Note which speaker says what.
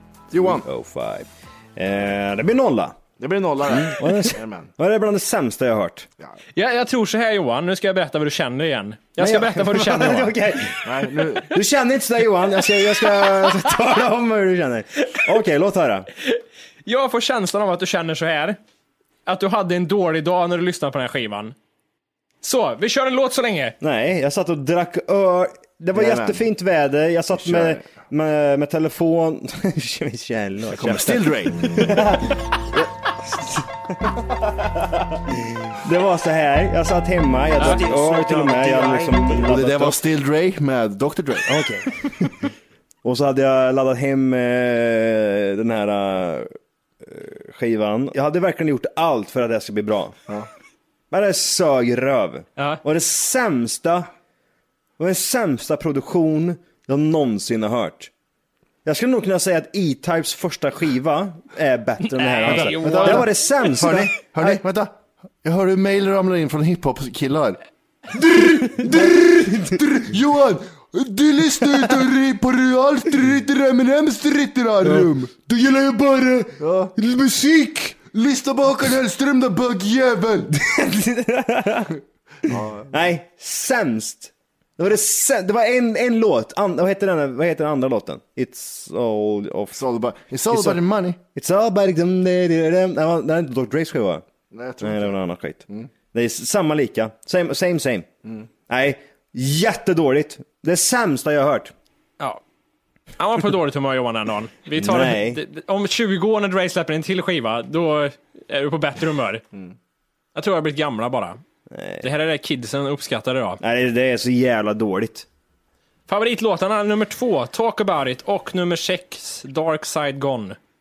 Speaker 1: Johan.
Speaker 2: Mm. Oh, 305. Eh, det blir nolla.
Speaker 1: Det blir nolla där.
Speaker 2: Vad är det-
Speaker 1: Jajamän.
Speaker 2: vad är det bland det sämsta jag har hört?
Speaker 3: Ja, jag tror så här Johan, nu ska jag berätta vad du känner igen. Jag
Speaker 2: Nej,
Speaker 3: ska
Speaker 2: jag-
Speaker 3: berätta vad du känner Johan.
Speaker 2: Okej. Du känner inte sådär Johan, jag ska, jag ska, jag ska tala om hur du känner. Okej, låt höra.
Speaker 3: Jag får känslan av att du känner så här. Att du hade en dålig dag när du lyssnade på den här skivan. Så, vi kör en låt så länge.
Speaker 2: Nej, jag satt och drack öl. Det var
Speaker 3: Jajamän.
Speaker 2: jättefint väder, jag satt
Speaker 3: Kör.
Speaker 2: med, med, med telefon. Källor. Det
Speaker 1: kommer Still Dre.
Speaker 2: Det var så här, jag satt hemma, jag drack öl till och med. Jag hade liksom
Speaker 1: och det där
Speaker 2: laddat
Speaker 1: var
Speaker 2: upp.
Speaker 1: Still Dre med Dr Dre.
Speaker 2: Okej. Och så hade jag laddat hem eh, den här eh, skivan. Jag hade verkligen gjort allt för att det här skulle bli bra. Men det sög röv. Och det sämsta, och den sämsta produktion jag någonsin har hört. Jag skulle nog kunna säga att E-Types första skiva är bättre än den här. alltså. det var det sämsta.
Speaker 1: Hörni, hörni, vänta. Jag hör hur mejl ramlar in från hiphop-killar. Johan, du lyssnar inte ri- på allt dritt i Eminems dritt i det här rum. Du gillar ju bara musik. Lyssna på Håkan Hellström då bögjävel.
Speaker 2: Nej, sämst. Det var, det, säm- det var en, en låt, An- vad, heter den, vad heter den andra låten? It's all, of-
Speaker 1: it's all about, it's all about the money.
Speaker 2: It's all about them, them, them. Nej, vad- det är inte Dr. Dres skiva
Speaker 1: Nej, jag tror inte.
Speaker 2: Nej,
Speaker 1: Mm.
Speaker 2: det var någon annan skit. Det är s- samma lika, same same. same. Nej, jättedåligt. Det sämsta jag har hört.
Speaker 3: Ja. Han var på dåligt humör Johan den dagen. Vi tar
Speaker 2: Nej.
Speaker 3: d- d- om 20 år när Dre släpper en till skiva, då är du på bättre humör. Jag tror jag har blivit gamla bara. Det här är det kidsen uppskattar idag.
Speaker 2: Nej, det- det är så jävla dåligt.
Speaker 3: Favoritlåtarna nummer två, Talk about it, och nummer sex, Dark side gone.